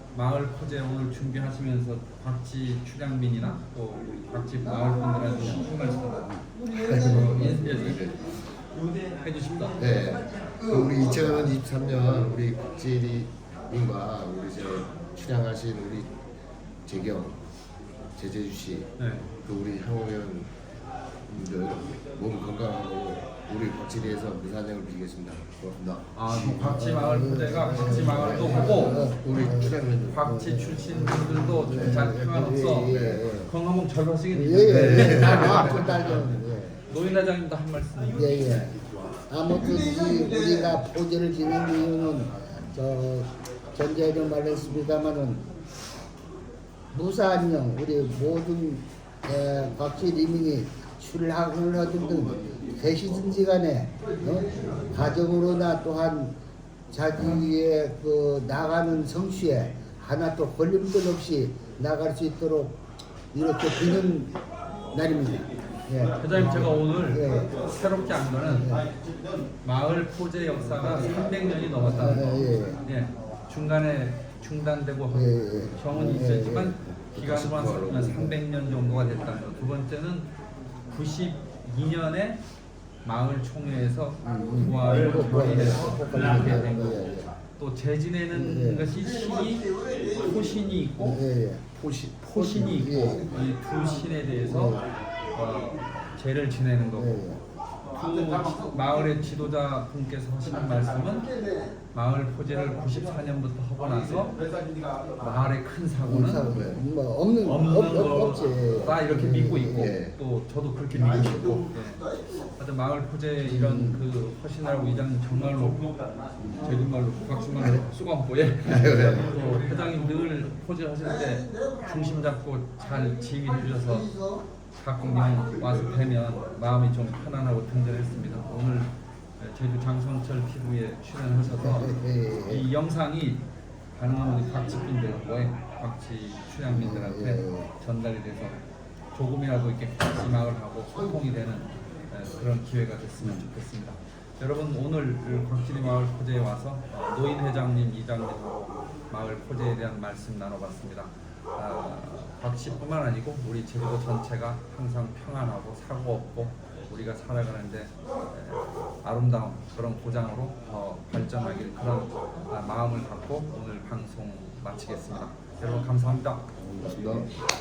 마을 포제 오늘 준비하시면서 곽지 출향민이나 또 곽지 마을 분들한테 한 말씀 해주십니다. 네. 그 우리 2023년 우리 국지리님과 우리 이제 출양하신 우리 재경, 제재주 씨, 네. 그 우리 향후회원들 몸 건강하고 우리 국지리에서 무사장을 빌겠습니다. 고맙습니다. 아, 또 곽지 마을 포제가 곽지 마을도 보고 우리 출양민들. 곽지 출신 분들도 좀잘 평안없어 예, 예, 예. 건강봉 절반씩은 예, 있는데 예, 예. 아, 그 딸좀 예. 노인 회장님도 한 말씀. 예, 예. 아무튼 이 우리가 포즈를 지는 이유는 저 전제도 말했습니다마는 무사안녕 우리 모든 에, 각지 리민이 출학을 하든 계시든지 간에 어? 가정으로나 또한 자기의 그 나가는 성취에 하나 또 걸림돌 없이 나갈 수 있도록 이렇게 비는 날입니다. 예. 회장님 제가 오늘 예. 새롭게 안 거는 마을 포제 역사가 300년이 넘었다는 거. 예, 예. 예. 중간에 중단되고 예, 예. 경은 예, 있었지만 예. 기간으로 한 300년 정도가 됐다는 거. 두 번째는 92년에 마을 총회에서 음, 부활을 음. 결의해서 음. 하게 된 예, 거고 예. 또 예. 것이 신이 포신이 있고 예, 예. 포시. 포신이 있고 예. 이두 신에 대해서 어, 제를 지내는 거고. 그 마을의 지도자 분께서 하시는 말씀은 마을 포제를 94년부터 하고 나서 마을의 큰 사고는 뭐 없는 없는 없, 없, 없지. 거다 이렇게 믿고 있고 예. 또 저도 그렇게 믿고 있고 예. 하여튼 마을 포제 이런 그 허신하고 이장 정말로 제주말로 국악수말로 수건보에 또 회장님 늘 포제 하실 때 중심 잡고 잘 지휘해 주셔서 가끔 와서 뵈면 마음이 좀 편안하고 든든했습니다. 오늘 제주 장성철 TV에 출연하셔서. 이 영상이 가능한 우리 박지빈들과의 박지 출연민들한테 예, 예. 전달이 돼서 조금이라도 이렇게 박지 마을하고 소통이 되는 에, 그런 기회가 됐으면 좋겠습니다. 여러분 오늘 그 곽지리 마을 포제에 와서 어, 노인 회장님, 이장님하고 마을 포제에 대한 말씀 나눠봤습니다. 아, 곽시뿐만 아니고 우리 제주도 전체가 항상 평안하고 사고 없고 우리가 살아가는데 에, 아름다운 그런 고장으로 더 발전하길 그런 아, 마음을 갖고 오늘 방송 마치겠습니다. 여러분 감사합니다.